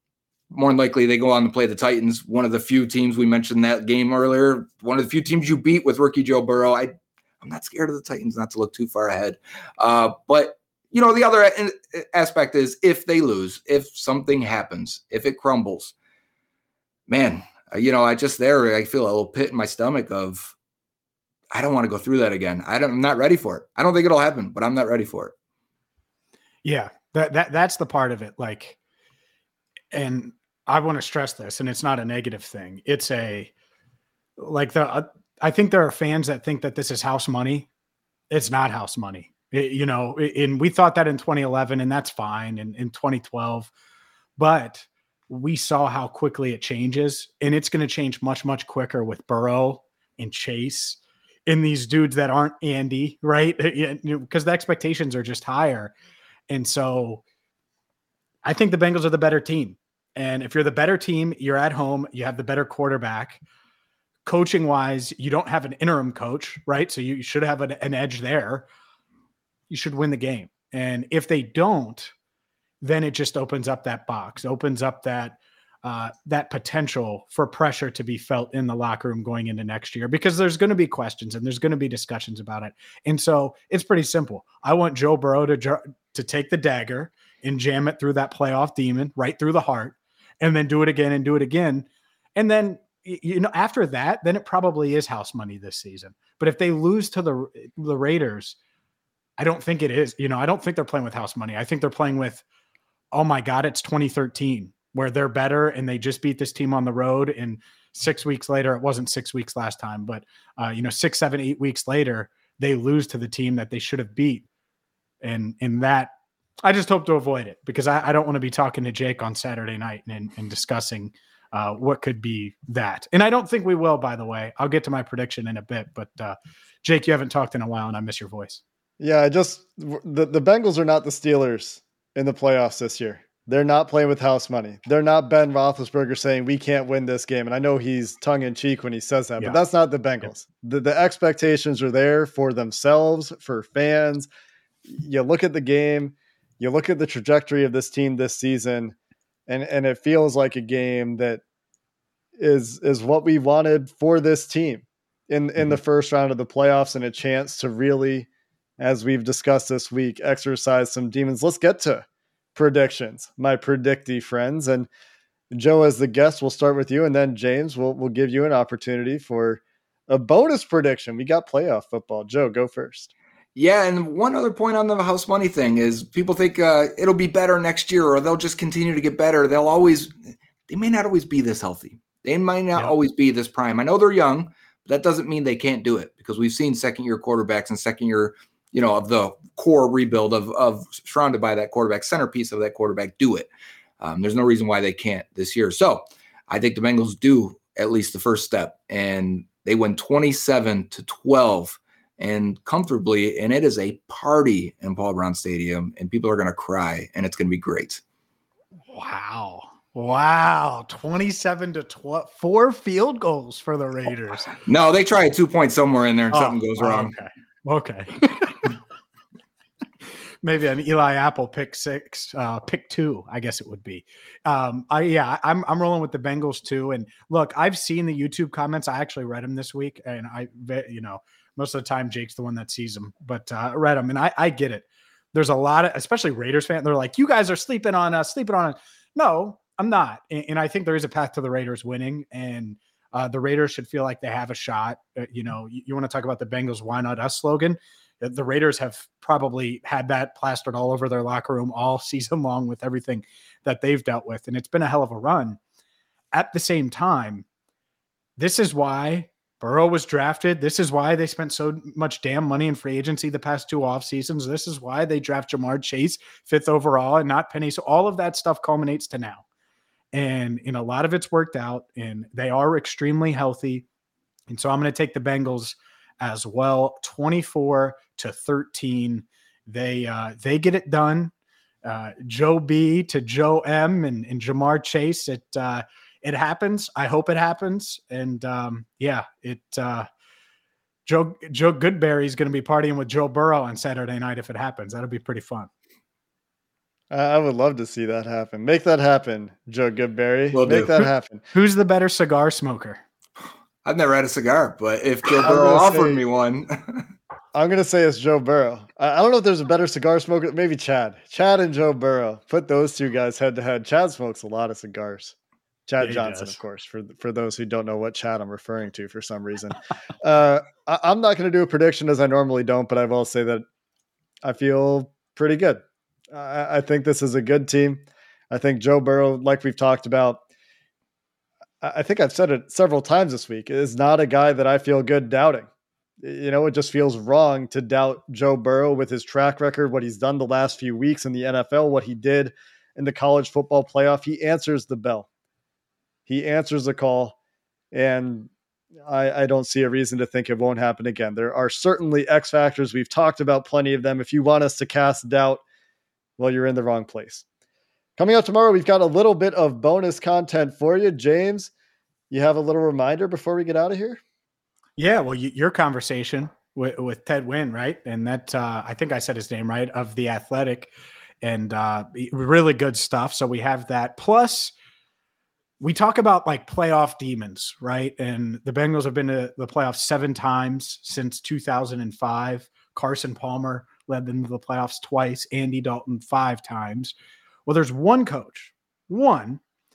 more than likely they go on to play the Titans, one of the few teams we mentioned that game earlier, one of the few teams you beat with rookie Joe Burrow. I, I'm not scared of the Titans, not to look too far ahead. Uh, but, you know, the other aspect is if they lose, if something happens, if it crumbles, man, uh, you know, I just there, I feel a little pit in my stomach of, I don't want to go through that again. I don't, I'm not ready for it. I don't think it'll happen, but I'm not ready for it. Yeah, that that that's the part of it. Like, and I want to stress this, and it's not a negative thing. It's a like the uh, I think there are fans that think that this is house money. It's not house money. It, you know, and we thought that in 2011, and that's fine. And in 2012, but we saw how quickly it changes, and it's going to change much much quicker with Burrow and Chase and these dudes that aren't Andy, right? Because the expectations are just higher, and so I think the Bengals are the better team. And if you're the better team, you're at home, you have the better quarterback. Coaching wise, you don't have an interim coach, right? So you should have an, an edge there. You should win the game. And if they don't, then it just opens up that box, opens up that uh, that potential for pressure to be felt in the locker room going into next year because there's going to be questions and there's going to be discussions about it. And so it's pretty simple. I want Joe Burrow to to take the dagger and jam it through that playoff demon right through the heart and then do it again and do it again. And then you know after that, then it probably is house money this season. But if they lose to the the Raiders, I don't think it is. You know, I don't think they're playing with house money. I think they're playing with, oh my God, it's 2013 where they're better and they just beat this team on the road. And six weeks later, it wasn't six weeks last time, but uh, you know, six, seven, eight weeks later, they lose to the team that they should have beat. And in that I just hope to avoid it because I, I don't want to be talking to Jake on Saturday night and, and discussing uh, what could be that. And I don't think we will, by the way. I'll get to my prediction in a bit. But uh, Jake, you haven't talked in a while and I miss your voice. Yeah, I just the, the Bengals are not the Steelers in the playoffs this year. They're not playing with house money. They're not Ben Roethlisberger saying we can't win this game. And I know he's tongue in cheek when he says that, yeah. but that's not the Bengals. Yeah. The, the expectations are there for themselves, for fans. You look at the game you look at the trajectory of this team this season, and and it feels like a game that is is what we wanted for this team in in the mm-hmm. first round of the playoffs and a chance to really as we've discussed this week exercise some demons let's get to predictions my predicty friends and joe as the guest we'll start with you and then james will will give you an opportunity for a bonus prediction we got playoff football joe go first yeah, and one other point on the house money thing is people think uh, it'll be better next year, or they'll just continue to get better. They'll always, they may not always be this healthy. They might not yeah. always be this prime. I know they're young, but that doesn't mean they can't do it because we've seen second year quarterbacks and second year, you know, of the core rebuild of of surrounded by that quarterback, centerpiece of that quarterback, do it. Um, there's no reason why they can't this year. So I think the Bengals do at least the first step, and they win 27 to 12 and comfortably. And it is a party in Paul Brown Stadium, and people are going to cry, and it's going to be great. Wow. Wow, 27 to 12, four field goals for the Raiders. No, they try a two point somewhere in there and oh, something goes wrong. Okay. Okay. Maybe an Eli Apple pick six, uh, pick two, I guess it would be. Um, I yeah, I'm I'm rolling with the Bengals too. And look, I've seen the YouTube comments. I actually read them this week, and I, you know, most of the time, Jake's the one that sees them, but uh, read them, and I, I get it. There's a lot of, especially Raiders fans. They're like, "You guys are sleeping on us, sleeping on us." No, I'm not, and, and I think there is a path to the Raiders winning, and uh, the Raiders should feel like they have a shot. Uh, you know, you, you want to talk about the Bengals "Why not us" slogan? The Raiders have probably had that plastered all over their locker room all season long with everything that they've dealt with, and it's been a hell of a run. At the same time, this is why Burrow was drafted. This is why they spent so much damn money in free agency the past two off seasons. This is why they draft Ja'Marr Chase fifth overall and not Penei. So all of that stuff culminates to now. And in a lot of it's worked out and they are extremely healthy. And so I'm going to take the Bengals as well. 24 to 13. They uh they get it done. uh, Joe B to Joe M and, and Ja'Marr Chase. It uh, it happens. I hope it happens. And um, yeah, it uh, Joe Joe Goodberry is going to be partying with Joe Burrow on Saturday night if it happens. That'll be pretty fun. I would love to see that happen. Make that happen, Joe Goodberry. We'll Make do. that happen. Who's the better cigar smoker? I've never had a cigar, but if Joe Burrow offered say, me one, I'm gonna say it's Joe Burrow. I, I, don't know if there's a better cigar smoker. Maybe Chad. Chad and Joe Burrow. Put those two guys head to head. Chad smokes a lot of cigars. Chad yeah, Johnson, of course, for for those who don't know what Chad I'm referring to for some reason. uh, I, I'm not going to do a prediction as I normally don't, but I will say that I feel pretty good. I, I think this is a good team. I think Joe Burrow, like we've talked about, I think I've said it several times this week, is not a guy that I feel good doubting. You know, it just feels wrong to doubt Joe Burrow with his track record, what he's done the last few weeks in the NFL, what he did in the college football playoff. He answers the bell, he answers the call, and I, I, don't see a reason to think it won't happen again. There are certainly X factors. We've talked about plenty of them. If you want us to cast doubt, well, you're in the wrong place. Coming up tomorrow, we've got a little bit of bonus content for you. James, you have a little reminder before we get out of here? Yeah, well, your conversation with, with Ted Nguyen, right? And that, uh, I think I said his name right, of The Athletic, and uh, really good stuff. So we have that. Plus, we talk about like playoff demons, right? And the Bengals have been to the playoffs seven times since 2005. Carson Palmer led them to the playoffs twice, Andy Dalton five times. Well, there's one coach, one